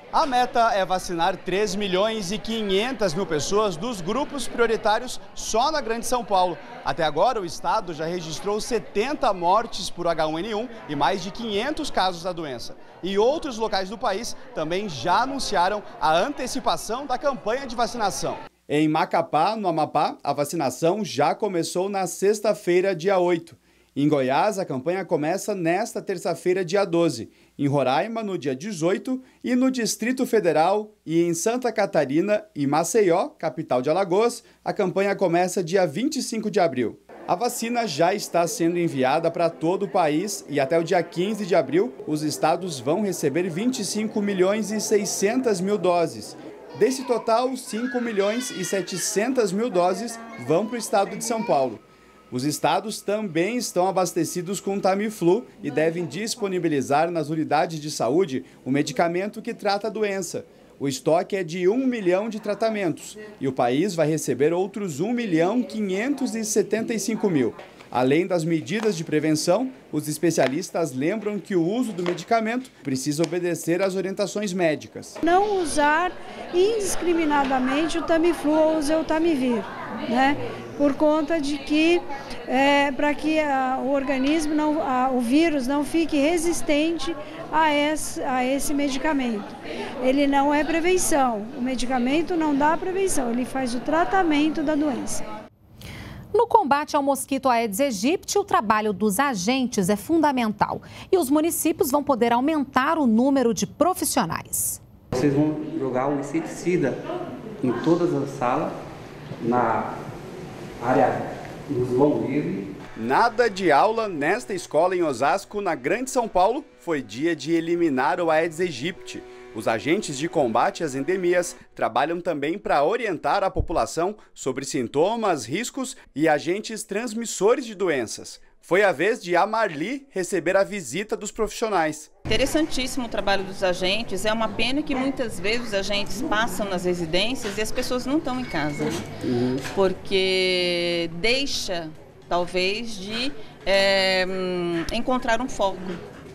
A meta é vacinar 3 milhões e 500 mil pessoas dos grupos prioritários só na Grande São Paulo. Até agora, o estado já registrou 70 mortes por H1N1 e mais de 500 casos da doença. E outros locais do país também já anunciaram a antecipação da campanha de vacinação. Em Macapá, no Amapá, a vacinação já começou na sexta-feira, dia 8. Em Goiás, a campanha começa nesta terça-feira, dia 12 em Roraima no dia 18 e no Distrito Federal e em Santa Catarina e Maceió, capital de Alagoas, a campanha começa dia 25 de abril. A vacina já está sendo enviada para todo o país e até o dia 15 de abril os estados vão receber 25 milhões e 600 mil doses. Desse total, 5 milhões e 700 mil doses vão para o estado de São Paulo. Os estados também estão abastecidos com Tamiflu e devem disponibilizar nas unidades de saúde o medicamento que trata a doença. O estoque é de 1 milhão de tratamentos e o país vai receber outros 1 milhão 575 mil. Além das medidas de prevenção, os especialistas lembram que o uso do medicamento precisa obedecer às orientações médicas. Não usar indiscriminadamente o Tamiflu ou o Zeutamivir, né? por conta de que, é, para que a, o organismo, não, a, o vírus não fique resistente a esse, a esse medicamento. Ele não é prevenção, o medicamento não dá prevenção, ele faz o tratamento da doença. No combate ao mosquito Aedes aegypti, o trabalho dos agentes é fundamental e os municípios vão poder aumentar o número de profissionais. Vocês vão jogar o inseticida em todas as salas, na área dos vão livre. Nada de aula nesta escola em Osasco, na Grande São Paulo, foi dia de eliminar o Aedes aegypti. Os agentes de combate às endemias trabalham também para orientar a população sobre sintomas, riscos e agentes transmissores de doenças. Foi a vez de Amarli receber a visita dos profissionais. Interessantíssimo o trabalho dos agentes. É uma pena que muitas vezes os agentes passam nas residências e as pessoas não estão em casa, né? uhum. porque deixa talvez de é, encontrar um foco.